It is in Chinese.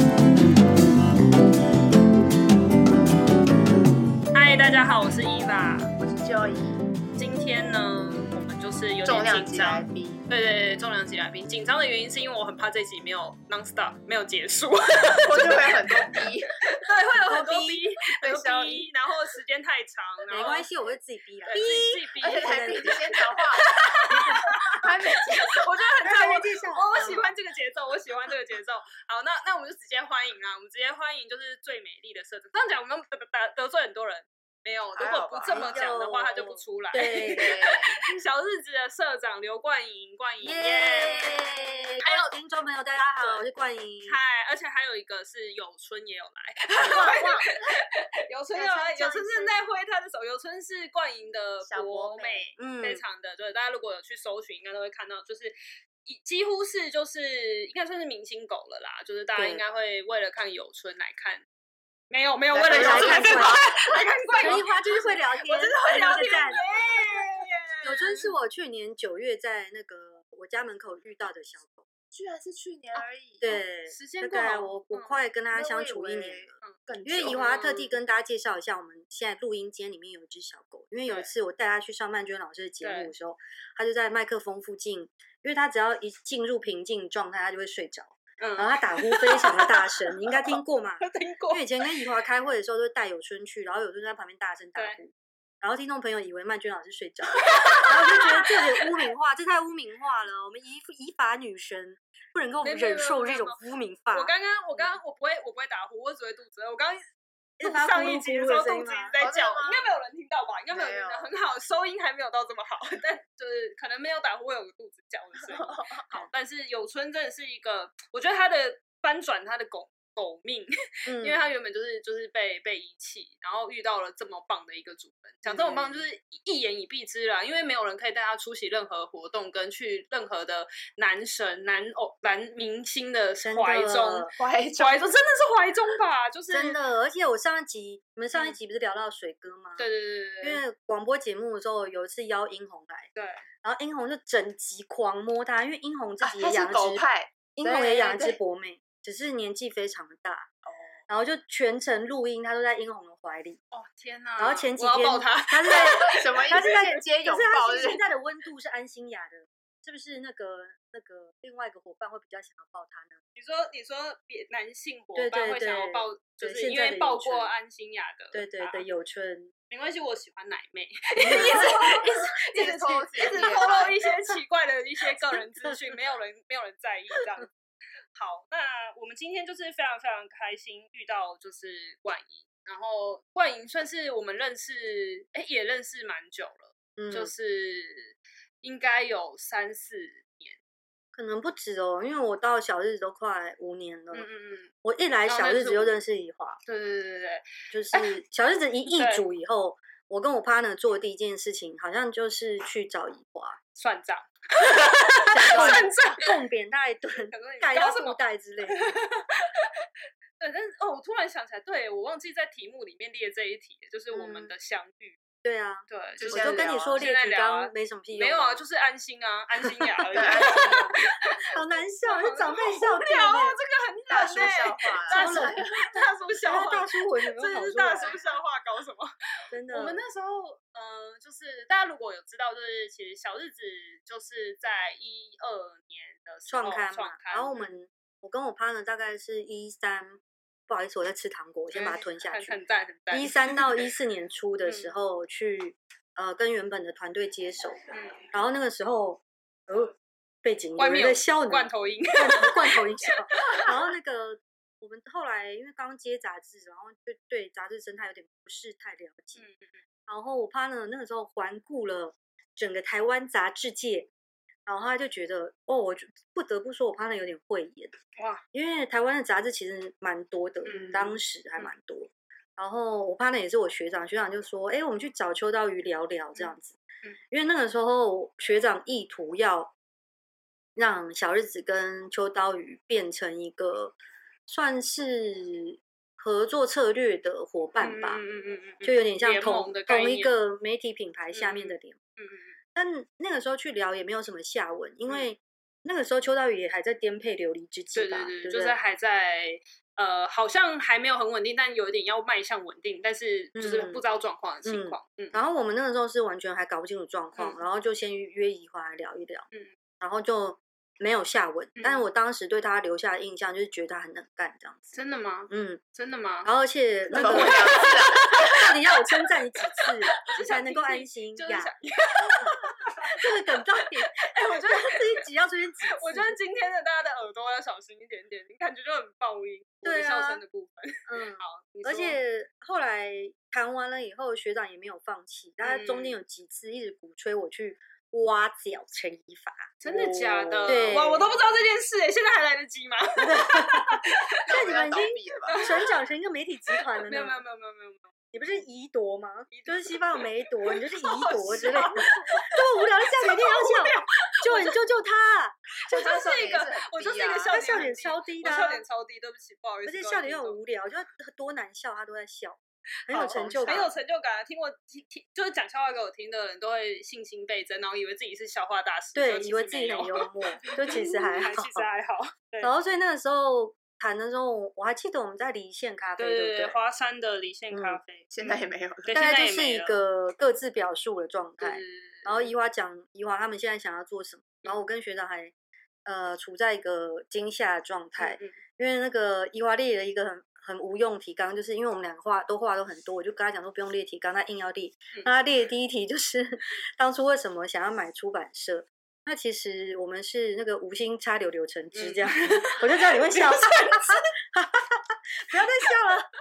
嗨，大家好，我是伊娃。我是 Joy，今天呢，我们就是有重量点级紧来张。宾。对对对，重量级来宾。紧张的原因是因为我很怕这集没有 non stop 没有结束，我就会很多逼，对，会有很多很多逼，被很多消音逼，然后时间太长，然没后关系，我会自己逼啦对，。自己自己逼。而且来宾我先讲话，还没介觉绍，得很在我介绍 我我喜欢这个节奏，我喜欢这个节奏。好，那那我们就直接欢迎啊啦，我们直接欢迎就是最美丽的社长。这样讲，我们得得得罪很多人。没有，如还好果不吧这么讲的话，哎呦他就不出来。对，小日子的社长刘冠莹，冠莹耶嗯耶！！还有听众朋友，大家好，我是冠莹。嗨，而且还有一个是有春也有来，旺旺，有春有有来，有春春上一正在挥他的手，有春是冠莹的小博博美嗯，非常的，对，大家如果有去搜寻，应该都会看到，就是一几乎是就是应该算是明星狗了啦，就是大家对应该会为了看有春来看，没有没有为了来看有来春看看春怪来看怪陈一花就是会聊天，我真的会聊哎那就天赞。耶有春是我去年九月在那个我家门口遇到的小狗，居然是去年而哦已，，对，时间大过好概我我嗯快跟它那我相以处一年为了。更因为久怡了华特地跟大家介绍一下，我们现在录音间里面有一只小狗。因为有一对次我带它去上曼娟老师的节对目的时候，它就在麦克风附近，因为它只要一进入平静状态，它就会睡着，嗯，然后它打呼非常的大声，你应该听过嘛？ 听因过为以前跟怡华开会的时候都会带有春去，然后有春在旁边大声打呼，然后听众朋友以为曼娟老师睡着了，然后我就觉得这很污名化，这太污名化了。我们怡怡法女神不能够没有没有忍受没这有种污名化。我刚刚我嗯刚刚我不会我不会打呼，我只会肚子饿。我刚刚是录发上呼噜一集的时呼噜的候声肚音子一吗直在哦真的叫，吗应该没有人听到吧？应该没有人听到，没很好，收音还没有到这么好， 但就是可能没有打呼，会有肚子叫的声 音。好，但是有春真的是一个，我觉得他的翻转他的狗狗命， 嗯，因为他原本就是就是被被遗弃，然后遇到了这么棒的一个主人，讲这么棒嗯就是一一言以蔽之啦，因为没有人可以带他出席任何活动，跟去任何的男神、男偶、男明星的真的怀中，怀中怀中真的是怀中吧，就是真，的，而且我上一集你们上一嗯集不是聊到水哥吗？对对对对因对为广播节目的时候有一次邀殷红来，对，然后殷红就整集狂摸它，因为殷红自啊己也他养是了狗只派，英红也养了对只对博美，只是年纪非常的大。然后就全程录音，他都在英红的怀里。哦天哪，然后前几我天，要抱他， 是在什么意他思？是在间接可拥是抱他是现在的温度是安心雅的，是不是？那个那个另外一个伙伴会比较想要抱他呢？你说你说别男性伙对伴对会想要对抱，就对是现因在为的抱有过春安心雅的，对对对，，有 春，没关系，我喜欢奶妹。一直偷自己一直 透露一些奇怪的一些个人资讯，没有人没有人在意这样子。好，那我们今天就是非常非常开心遇到就是冠莹，然后冠莹算是我们认识，哎、也认识蛮久了，嗯，就是应该有三四年，可能不止哦，因为我到小日子都快五年了。嗯嗯嗯，我一来到小那日是子就我认识怡华，对对对对对，就是小日子一易对主以后，我跟我 partner 做的第一件事情，好像就是去找怡 华，算账，想要算账。共扁他一 顿，可能你盖搞他什布么袋之类 的。对，但是哦，我突然想起来，对我忘记在题目里面列这一题，就是我们嗯的相遇。对啊，对，就就我现在就跟聊你啊说现列在举聊啊纲没什么屁没用。有啊，就是安心啊，安心 雅而已。好难笑，这 啊长辈笑无点聊啊，欸这个很 冷大叔欸笑话 大啦，叔超冷大 叔笑大家话大，叔魂有没有真跑是出大来？叔笑话，搞什么？啊 真的，我们那时候，嗯、就是大家如果有知道，就是其实小日子就是在一二年的时候创刊哦创嗯嘛，然后我们我跟我 partner 大概是一三，不好意思，我在吃糖果，我先把它吞下很去很。赞很赞。一三到一四年初的时嗯候去呃跟原本的团队接手， 嗯，然后那个时候呃背景外有面有人在笑你，罐头 音，嗯罐头罐头营销。 然后那个我们后来因为刚接杂志，然后就对杂志生态有点不是太了解。嗯然后我 partner 那个时候环顾了整个台湾杂志界，然后他就觉得哦，我就不得不说我 partner 有点慧眼，哇，因为台湾的杂志其实蛮多的，嗯当时还蛮多。然后我 partner 也是我学长，学长就说：“哎，我们去找秋刀鱼聊聊这样子。嗯因为那个时候学长意图要让小日子跟秋刀鱼变成一个算是合作策略的伙伴吧，嗯嗯嗯嗯嗯，就有点像联同盟的概同一念嗯个媒体品牌下面的联盟。嗯嗯但那个时候去聊也没有什么下文，因为那个时候邱道宇也还在颠沛流离之嗯际对吧，对不就是还在呃，好像还没有很稳定，但有一点要迈向稳定，但是就是嗯不知道状况的情况。嗯然后我们那个时候是完全还搞不清楚状况，嗯然后就先约怡华来聊一聊，嗯然后就没有下文。但是我当时对他留下的印象就是觉得他很能干这样子，真的吗？嗯，真的吗？然后而且那怎个么会这样子啊？到底要我称 赞你几次， 你才能够安心就是呀想？，这个梗到 底，哎、我觉得这一集要出现几次？我觉得今天的大家的耳朵要小心一点点，你感觉就很爆音，我的对笑啊声的部 分。嗯，好，你而说且后来谈完了以后，学长也没有放弃，他中间嗯有几次一直鼓吹我去挖角陈怡 法，真的假的？对哇，我都不知道这件事哎，现在还来得及吗？那我你要们已倒经闭了吧？成长成一个媒体集团了没有没呢有。没有没有没有没有，你不是遗夺吗？就是西方有梅夺，你就是遗好 夺之类的，笑这么无聊 的笑点一定要笑，救人救救他！我就他笑是一点个也是很，我就低是一个啊笑他点笑很点低超低的我啊，笑点超低，对不起，不好意思，而且各位笑听点又众很无聊，就多难笑他都在笑，很好有成好就笑感很。有成就感啊。听我听听，就是讲笑话给我听的人都会信心倍增，然后以为自己是笑话大师，就对，其以为实自没己很有 幽，默，就其实还好其。实还好。对然后所以那个时候谈的时候，我还记得我们在离线咖啡，对不对，对？嗯华山的离线咖啡，嗯 现在也没有了。对，大现概在就也是没一了个各自表述的状对态。然后怡华讲怡华他们现在想要做什么，然后我跟学长还呃处在一个惊吓的状态，嗯嗯因为那个怡华列了一个很很无用提纲，就是因为我们两个话都话都很多，我就跟他讲说不用列提纲，他硬要列。那他列的第一题就是 当初为什么想要买出版社。那其实我们是那个无心插柳柳成枝嗯这样，我就知道你会笑， 不要再笑了，